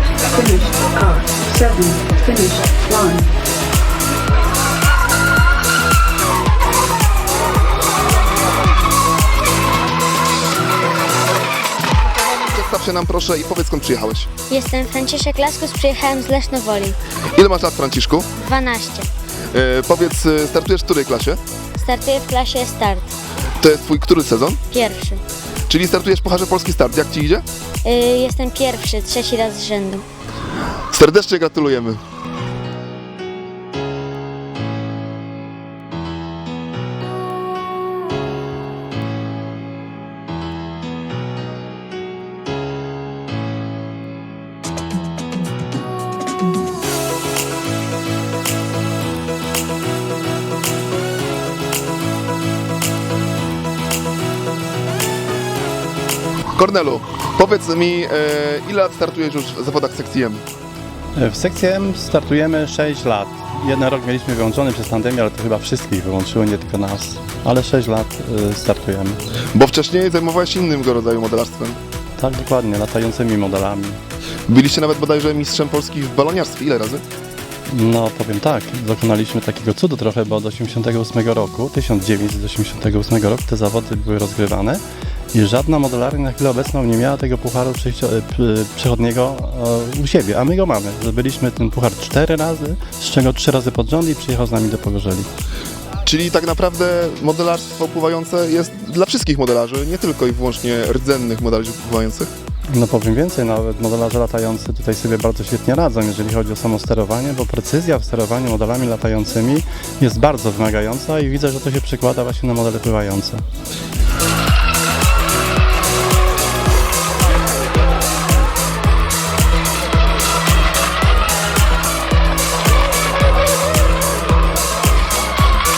Finished. Car. Seven. Finished. One. Przedstaw się nam proszę i powiedz skąd przyjechałeś. Jestem Franciszek Laskus, przyjechałem z Lesznowoli. Ile masz lat Franciszku? 12. E, powiedz, e, startujesz w której klasie? Startuję w klasie start. To jest twój który sezon? Pierwszy. Czyli startujesz w Pucharze Polski Start. Jak ci idzie? Y, jestem pierwszy, trzeci raz z rzędu. Serdecznie gratulujemy. Kornelu, powiedz mi, e, ile lat startujesz już w zawodach sekcji M? W sekcji M startujemy 6 lat. Jeden rok mieliśmy wyłączony przez pandemię, ale to chyba wszystkich wyłączyło, nie tylko nas. Ale 6 lat y, startujemy. Bo wcześniej zajmowałeś się innego rodzaju modelarstwem. Tak, dokładnie, latającymi modelami. Byliście nawet bodajże mistrzem Polski w baloniarstwie. Ile razy? No powiem tak, dokonaliśmy takiego cudu trochę, bo od 88 roku, 1988 roku te zawody były rozgrywane i żadna modelarnia na chwilę obecną nie miała tego pucharu e, przechodniego e, u siebie, a my go mamy. Zdobyliśmy ten puchar cztery razy, z czego trzy razy pod rząd i przyjechał z nami do Pogorzeli. Czyli tak naprawdę modelarstwo pływające jest dla wszystkich modelarzy, nie tylko i wyłącznie rdzennych modelarzy pływających. No powiem więcej, nawet modelarze latający tutaj sobie bardzo świetnie radzą, jeżeli chodzi o samo sterowanie, bo precyzja w sterowaniu modelami latającymi jest bardzo wymagająca i widzę, że to się przekłada właśnie na modele pływające.